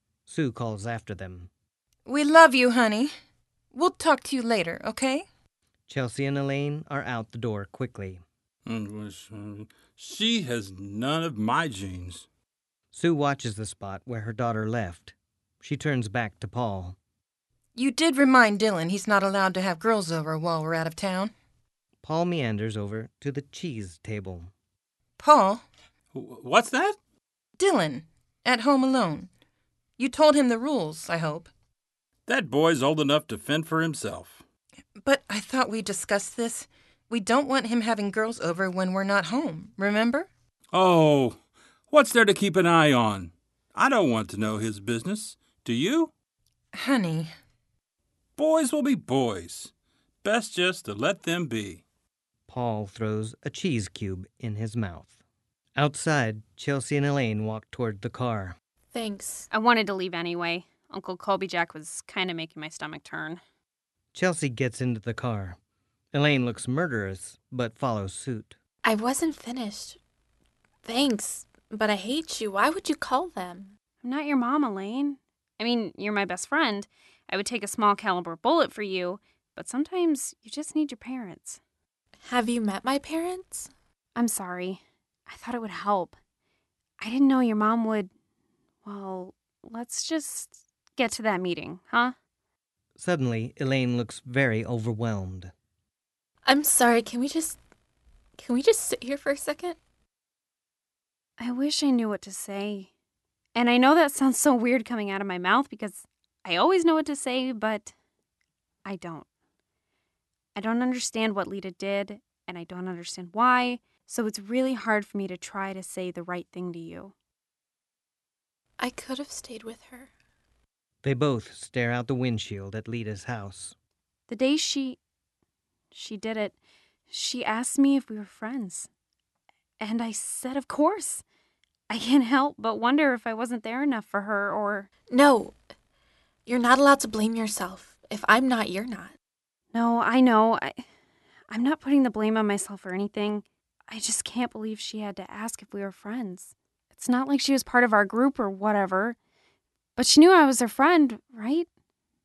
Sue calls after them. We love you, honey. We'll talk to you later, okay? Chelsea and Elaine are out the door quickly. um, She has none of my genes. Sue watches the spot where her daughter left. She turns back to Paul. You did remind Dylan he's not allowed to have girls over while we're out of town. Paul meanders over to the cheese table. Paul, What's that? Dylan, at home alone. You told him the rules, I hope. That boy's old enough to fend for himself. But I thought we discussed this. We don't want him having girls over when we're not home, remember? Oh, what's there to keep an eye on? I don't want to know his business. Do you? Honey. Boys will be boys. Best just to let them be. Paul throws a cheese cube in his mouth. Outside, Chelsea and Elaine walk toward the car. Thanks. I wanted to leave anyway. Uncle Colby Jack was kind of making my stomach turn. Chelsea gets into the car. Elaine looks murderous, but follows suit. I wasn't finished. Thanks, but I hate you. Why would you call them? I'm not your mom, Elaine. I mean, you're my best friend. I would take a small caliber bullet for you, but sometimes you just need your parents. Have you met my parents? I'm sorry. I thought it would help. I didn't know your mom would. Well, let's just get to that meeting, huh? Suddenly, Elaine looks very overwhelmed. I'm sorry. Can we just. Can we just sit here for a second? I wish I knew what to say. And I know that sounds so weird coming out of my mouth because I always know what to say, but I don't. I don't understand what Lita did, and I don't understand why, so it's really hard for me to try to say the right thing to you. I could have stayed with her. They both stare out the windshield at Lita's house. The day she. she did it, she asked me if we were friends. And I said, of course. I can't help but wonder if I wasn't there enough for her or. No, you're not allowed to blame yourself. If I'm not, you're not. No, I know. I, I'm not putting the blame on myself or anything. I just can't believe she had to ask if we were friends. It's not like she was part of our group or whatever. But she knew I was her friend, right?